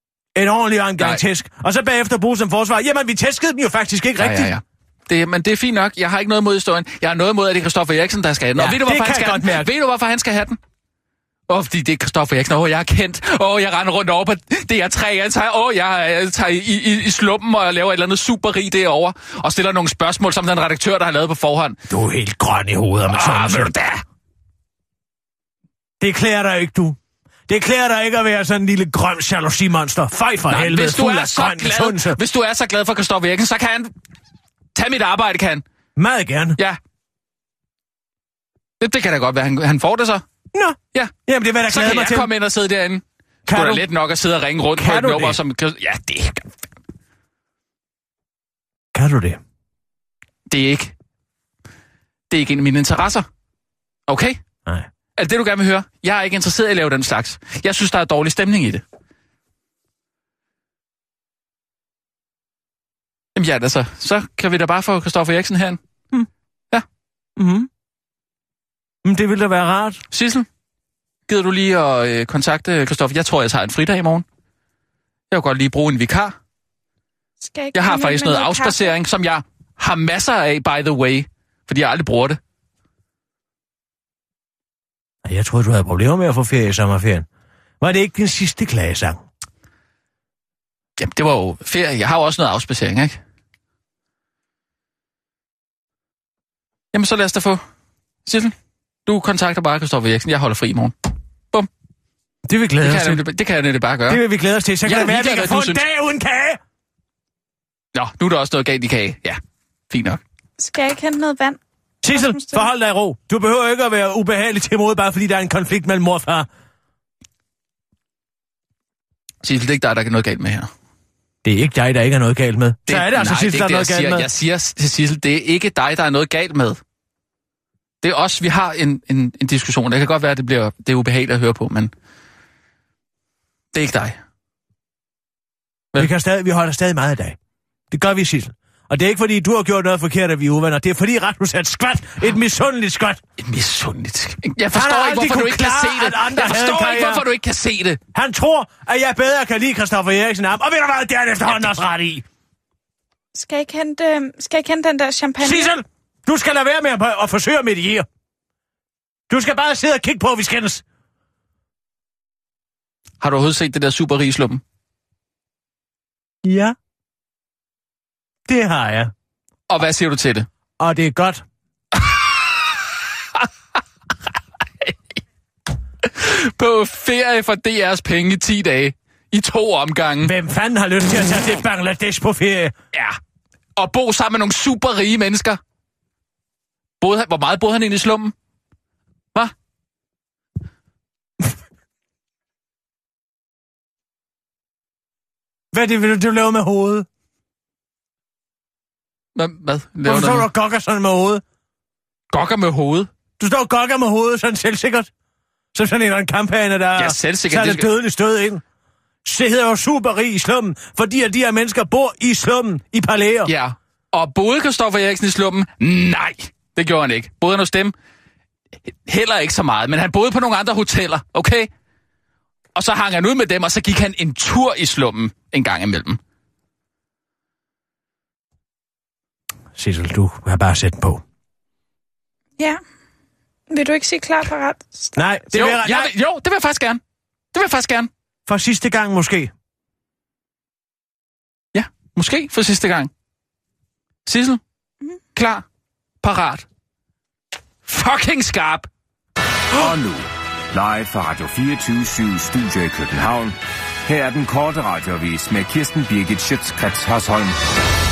en ordentlig omgang Nej. tæsk. Og så bagefter bruge som forsvar. Jamen, vi tæskede dem jo faktisk ikke rigtigt. Ja, ja. Det, men det er fint nok. Jeg har ikke noget mod historien. Jeg har noget mod, at det er Christoffer Eriksen, der skal have den. Ja, og ved du, hvorfor han skal have den? Ved du, hvorfor han skal have den? Åh, oh, fordi det er Christoffer Eriksen. Åh, oh, jeg er kendt. Åh, oh, jeg render rundt over på DR3. Jeg tager, oh, jeg, jeg tager i, i, i slumpen og laver et eller andet superrig derovre. Og stiller nogle spørgsmål, som den redaktør, der har lavet på forhånd. Du er helt grøn i hovedet med sådan ved du da? Det klæder dig ikke, du. Det klæder dig ikke at være sådan en lille grøn jalousimonster. Fej for Nej, helvede, hvis du er så glad, hvis du er så glad for Christoffer Eriksen, så kan han tage mit arbejde, kan han. Meget gerne. Ja. Det, det kan da godt være, han, han får det så. Nå, Ja. jamen det jeg da Så glæde kan jeg til. komme ind og sidde derinde. Kan er du? da let nok at sidde og ringe rundt Kan på et nummer, det? som... Ja, det, Kan du det? det er ikke... Det er ikke en af mine interesser. Okay? Nej. Er det det, du gerne vil høre? Jeg er ikke interesseret i at lave den slags. Jeg synes, der er dårlig stemning i det. Jamen ja, altså, så kan vi da bare få Christoffer Eriksen herhen. Mhm. Men det ville da være rart. Sissel, gider du lige at øh, kontakte Christoffer? Jeg tror, jeg tager en fridag i morgen. Jeg vil godt lige bruge en vikar. Skal ikke Jeg har faktisk noget afspacering, som jeg har masser af, by the way. Fordi jeg aldrig bruger det. Jeg troede, du havde problemer med at få ferie i sommerferien. Var det ikke din sidste klagesang? Jamen, det var jo ferie. Jeg har jo også noget afspacering, ikke? Jamen, så lad os da få. Sissel, du kontakter bare Christoffer Eriksen. Jeg holder fri i morgen. Det vil glæde Det os til. nemlig- det kan jeg nemlig bare gøre. Det vil vi glæde os til. Så kan Jeg det være, at vi kan få du en synes. dag uden kage. Nå, nu er der også noget galt i kage. Ja, fint nok. Skal jeg ikke hente noget vand? Sissel, forhold dig i ro. Du behøver ikke at være ubehagelig til mod, bare fordi der er en konflikt mellem mor og far. Sissel, det er ikke dig, der er noget galt med her. Det er ikke dig, der ikke er noget galt med. Det, så er det altså nej, Sissel, det der er noget galt siger. med. Jeg siger til Sissel, det er ikke dig, der er noget galt med. Det er os, vi har en, en, en diskussion. Det kan godt være, at det bliver det er ubehageligt at høre på, men det er ikke dig. Vi, kan stadig, vi holder stadig meget af dig. Det gør vi, Sissel. Og det er ikke fordi, du har gjort noget forkert, at vi er uvenner. Det er fordi Rasmus er et skvat. Et misundeligt skvat. Et misundeligt. Jeg Han forstår ikke, hvorfor du ikke kan se det. Jeg forstår ikke, hvorfor du ikke kan se det. Han tror, at jeg bedre kan lide Christoffer Eriksen ham. Og ved du hvad, det er han efterhånden også ret i. Skal jeg ikke hente, øh, skal jeg hente den der champagne? Sissel, du skal lade være med at, at forsøge at mediere. Du skal bare sidde og kigge på, at vi skændes. Har du overhovedet set det der super rigsluppen? Ja. Det har jeg. Og hvad siger du til det? Og det er godt. På ferie for DR's penge i 10 dage. I to omgange. Hvem fanden har lyst til at tage til Bangladesh på ferie? Ja. Og bo sammen med nogle super rige mennesker. Boede han, hvor meget boede han ind i slummen? Hvad? Hvad er det, vil du lave med hovedet? Hvad? hvad? Laver Hvorfor står du og gokker sådan med hovedet? Gokker med hovedet. Du står og gokker med hovedet sådan selvsikkert. Som sådan en eller anden kampagne, der Ja, selvsikkert, tager det skal- dødelige stød ind. Det hedder jo superrig i slummen, fordi at de her mennesker bor i slummen i palæer. Ja. Og boede Kristoffer Eriksen i slummen? Nej, det gjorde han ikke. Boede han hos dem? Heller ikke så meget, men han boede på nogle andre hoteller, okay? Og så hang han ud med dem, og så gik han en tur i slummen en gang imellem. Sissel, du har bare sæt den på. Ja. Vil du ikke sige klar parat? Nej, det jo, vil jeg, jeg nej, vil, jo, det vil jeg faktisk gerne. Det vil jeg faktisk gerne. for sidste gang måske. Ja, måske for sidste gang. Sissel, klar, parat. Fucking skarp. Og nu, live fra Radio 24 Studio i København. Her er den korte radiovis med Kirsten Birgit Schøtzgrads Hasholm.